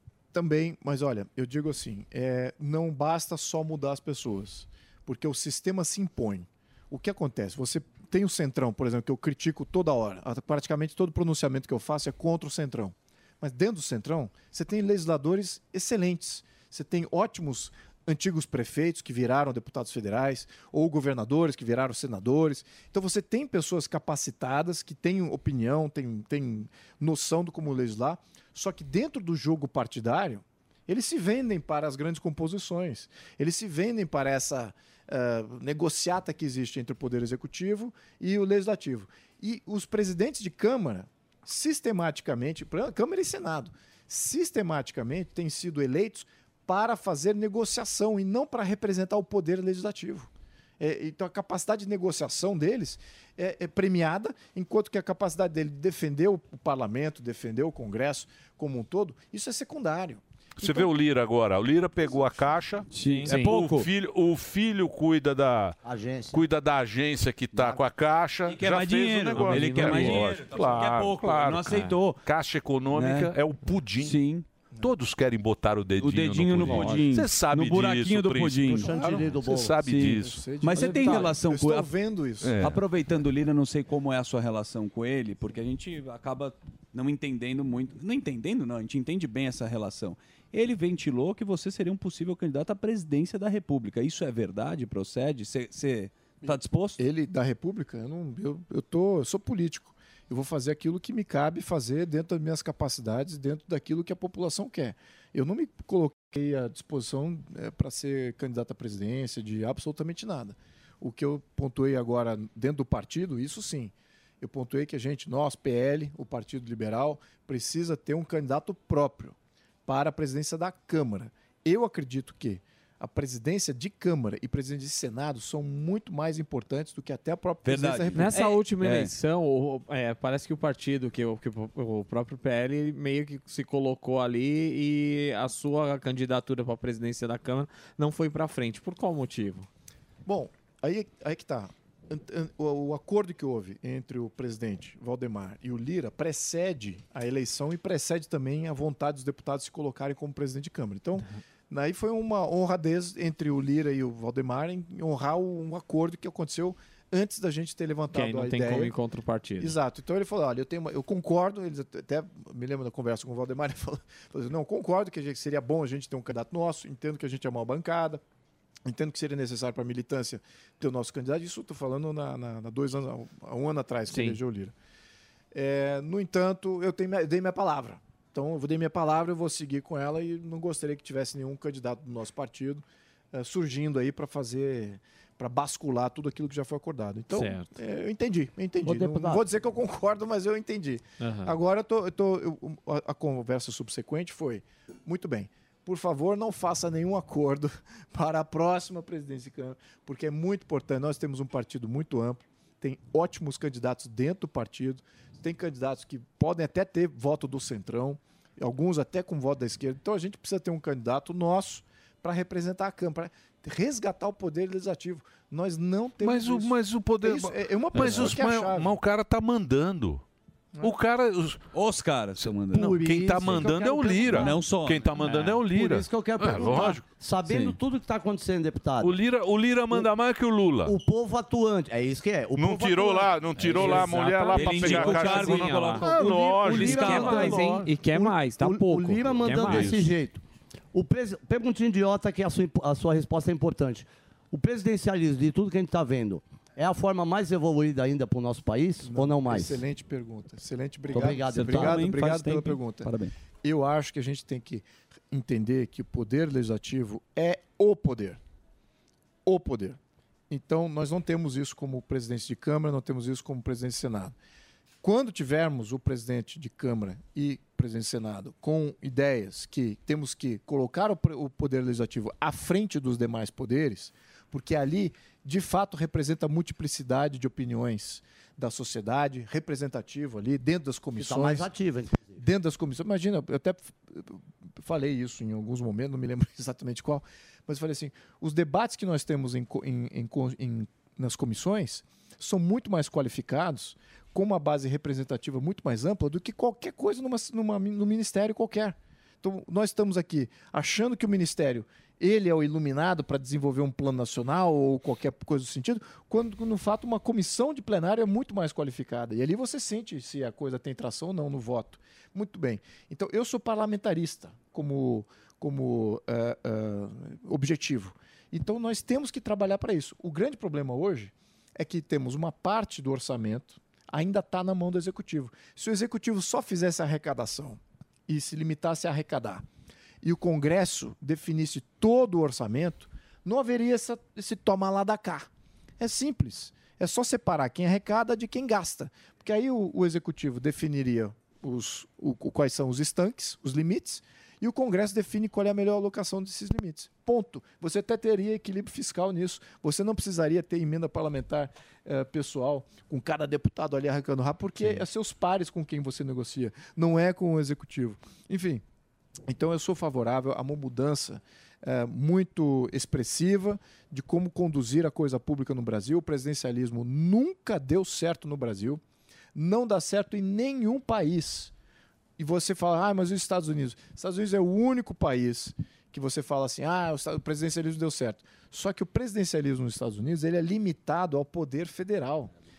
Também, mas olha, eu digo assim, é, não basta só mudar as pessoas, porque o sistema se impõe. O que acontece? Você tem o Centrão, por exemplo, que eu critico toda hora. a- Praticamente todo pronunciamento que eu faço é contra o Centrão. Mas dentro do Centrão, você tem legisladores excelentes. Você tem ótimos antigos prefeitos que viraram deputados federais, ou governadores que viraram senadores. Então você tem pessoas capacitadas que têm opinião, têm, têm noção do como legislar, só que dentro do jogo partidário, eles se vendem para as grandes composições, eles se vendem para essa eh, negociata que existe entre o Poder Executivo e o Legislativo. E os presidentes de Câmara, sistematicamente, pra- Câmara e Senado, sistematicamente têm sido eleitos para fazer negociação e não para representar o Poder Legislativo. É, então a capacidade de negociação deles é, é premiada, enquanto que a capacidade dele de defender o parlamento, defender o Congresso como um todo, isso é secundário. Então, Você vê o Lira agora. O Lira pegou a caixa. Sim. É Sim. pouco. pouco. O filho, o filho cuida da agência. Cuida da agência que tá com a caixa. quer já mais fez dinheiro. O negócio. né? Ele quer mais dinheiro. Tá falando que é Claro, pouco, claro. não aceitou. Caixa econômica Né? é o pudim. Sim. Todos querem botar o dedinho, dedinho no pudim. Você sabe No disso, buraquinho do príncipe. pudim. Puxando Claro. direito do Você bolo. sabe Sim. disso. Mas você tem relação com estou vendo isso. É. É. Aproveitando o Lira, não sei como é a sua relação com ele, porque a gente acaba não entendendo muito. Não entendendo, não, a gente entende bem essa relação. Ele ventilou que você seria um possível candidato à presidência da República. Isso é verdade? Procede? Você está disposto? Ele, da República? Eu, não, eu, eu, tô, eu sou político. Eu vou fazer aquilo que me cabe fazer dentro das minhas capacidades, dentro daquilo que a população quer. Eu não me coloquei à disposição para ser candidato à presidência de absolutamente nada. O que eu pontuei agora dentro do partido, isso sim. Eu pontuei que a gente, nós, PL, o Partido Liberal, precisa ter um candidato próprio para a presidência da Câmara. Eu acredito que a presidência de Câmara e presidência de Senado são muito mais importantes do que até a própria presidência da República. Nessa última É. eleição, o- o- é, parece que o partido, que, o- que o- o próprio PL, ele meio que se colocou ali e a sua candidatura para a presidência da Câmara não foi para frente. Por qual motivo? Bom, aí, aí que tá. Ant- an- O, o acordo que houve entre o presidente Valdemar e o Lira precede a eleição e precede também a vontade dos deputados se colocarem como presidente de Câmara. Então, Uhum. daí foi uma honradez entre o Lira e o Valdemar em honrar o- um acordo que aconteceu antes da gente ter Que Tá levantado aí não a é. tem ideia. como ir contra o partido. Exato. Então ele falou: olha, eu, tenho uma- eu concordo. Eles até- até me lembro da conversa com o Valdemar. Ele falou: falou assim, não, concordo que a gente- seria bom a gente ter um candidato nosso. Entendo que a gente é uma bancada. Entendo que seria necessário para a militância ter o nosso candidato. Isso eu estou falando na, na- na dois anos, há um ano atrás, que Sim. elegeu o Lira. É, no entanto, eu, tenho, minha- eu dei minha palavra. Então, eu vou- dei minha palavra, eu vou seguir com ela e não gostaria que tivesse nenhum candidato do nosso partido eh, surgindo aí para fazer, para bascular tudo aquilo que já foi acordado. Então, Certo. eh, eu entendi, eu entendi. Ô, Não- não, deputado. vou dizer que eu concordo, mas eu entendi. Aham. Ah. Agora, eu tô, eu tô- eu- um, a- a conversa subsequente foi, muito bem, por favor, não faça nenhum acordo para a próxima presidência de Câmara, porque é muito importante. Nós temos um partido muito amplo, tem ótimos candidatos dentro do partido, tem candidatos que podem até ter voto do Centrão, alguns até com voto da esquerda. Então, a gente precisa ter um candidato nosso para representar a Câmara, para resgatar o poder legislativo. Nós não temos Mas o, isso. mas o poder. É isso, é- é uma mas, pessoa os, que é a mas- chave. É. mas o cara tá mandando. O cara. Os, caras estão mandando. Não, quem tá mandando é o Lira. Não só. Quem tá mandando é, o Lira. Por isso que eu quero É, perguntar. lógico. Sabendo Sim. tudo que está acontecendo, deputado. O Lira, o Lira manda mais que o Lula. O povo atuante. É isso que é. O Não povo tirou atuante. É lá, não tirou lá a mulher lá pra pegar a caixa. cargo, não, não, não. coloca. É O Lira- lógico. Ah, o Lira Isso que é mandou- mais, hein? E quer mais, tá o, pouco. O Lira Quer mandando mais. desse jeito. O presi- Perguntinha idiota que a sua, impo- a sua resposta é importante. O presidencialismo de tudo que a gente está vendo é a forma mais evoluída ainda para o nosso país ou não mais? Excelente pergunta. Excelente, Muito obrigado. obrigado, obrigado, deputado. obrigado, Também faz pela tempo, hein? pergunta. Parabéns. Eu acho que a gente tem que entender que o poder legislativo é o poder. O poder. Então, nós não temos isso como presidente de Câmara, não temos isso como presidente de Senado. Quando tivermos o presidente de Câmara e presidente de Senado com ideias que temos que colocar o pre- o poder legislativo à frente dos demais poderes, porque ali, de fato, representa a multiplicidade de opiniões da sociedade, representativo ali, dentro das comissões. tá mais ativa, Dentro das comissões. Imagina, eu até f- falei isso em alguns momentos, não me lembro exatamente qual, mas eu falei assim: os debates que nós temos em co- em- em co- em- nas comissões são muito mais qualificados, com uma base representativa muito mais ampla do que qualquer coisa numa, numa, num ministério qualquer. Então, nós estamos aqui achando que o ministério ele é o iluminado para desenvolver um plano nacional ou qualquer coisa do sentido, quando, no fato, uma comissão de plenário é muito mais qualificada. E ali você sente se a coisa tem tração ou não no voto. Muito bem. Então, eu sou parlamentarista como, como eh, eh, objetivo. Então, nós temos que trabalhar para isso. O grande problema hoje é que temos uma parte do orçamento ainda está na mão do executivo. Se o executivo só fizesse a arrecadação e se limitasse a arrecadar, e o Congresso definisse todo o orçamento, não haveria essa, esse toma lá da cá. É simples. É só separar quem arrecada de quem gasta. Porque aí o, o executivo definiria os, o- o- quais são os estanques, os limites, e o Congresso define qual é a melhor alocação desses limites. Ponto. Você até teria equilíbrio fiscal nisso. Você não precisaria ter emenda parlamentar eh, pessoal com cada deputado ali arrancando o rabo, porque é seus pares com quem você negocia, não é com o executivo. Enfim, então eu sou favorável a uma mudança eh, muito expressiva de como conduzir a coisa pública no Brasil. O presidencialismo nunca deu certo no Brasil, não dá certo em nenhum país. E você fala, ah, mas os Estados Unidos. Os Estados Unidos é o único país que você fala assim, ah, o esta- o presidencialismo deu certo. Só que o presidencialismo nos Estados Unidos ele é limitado ao poder federal.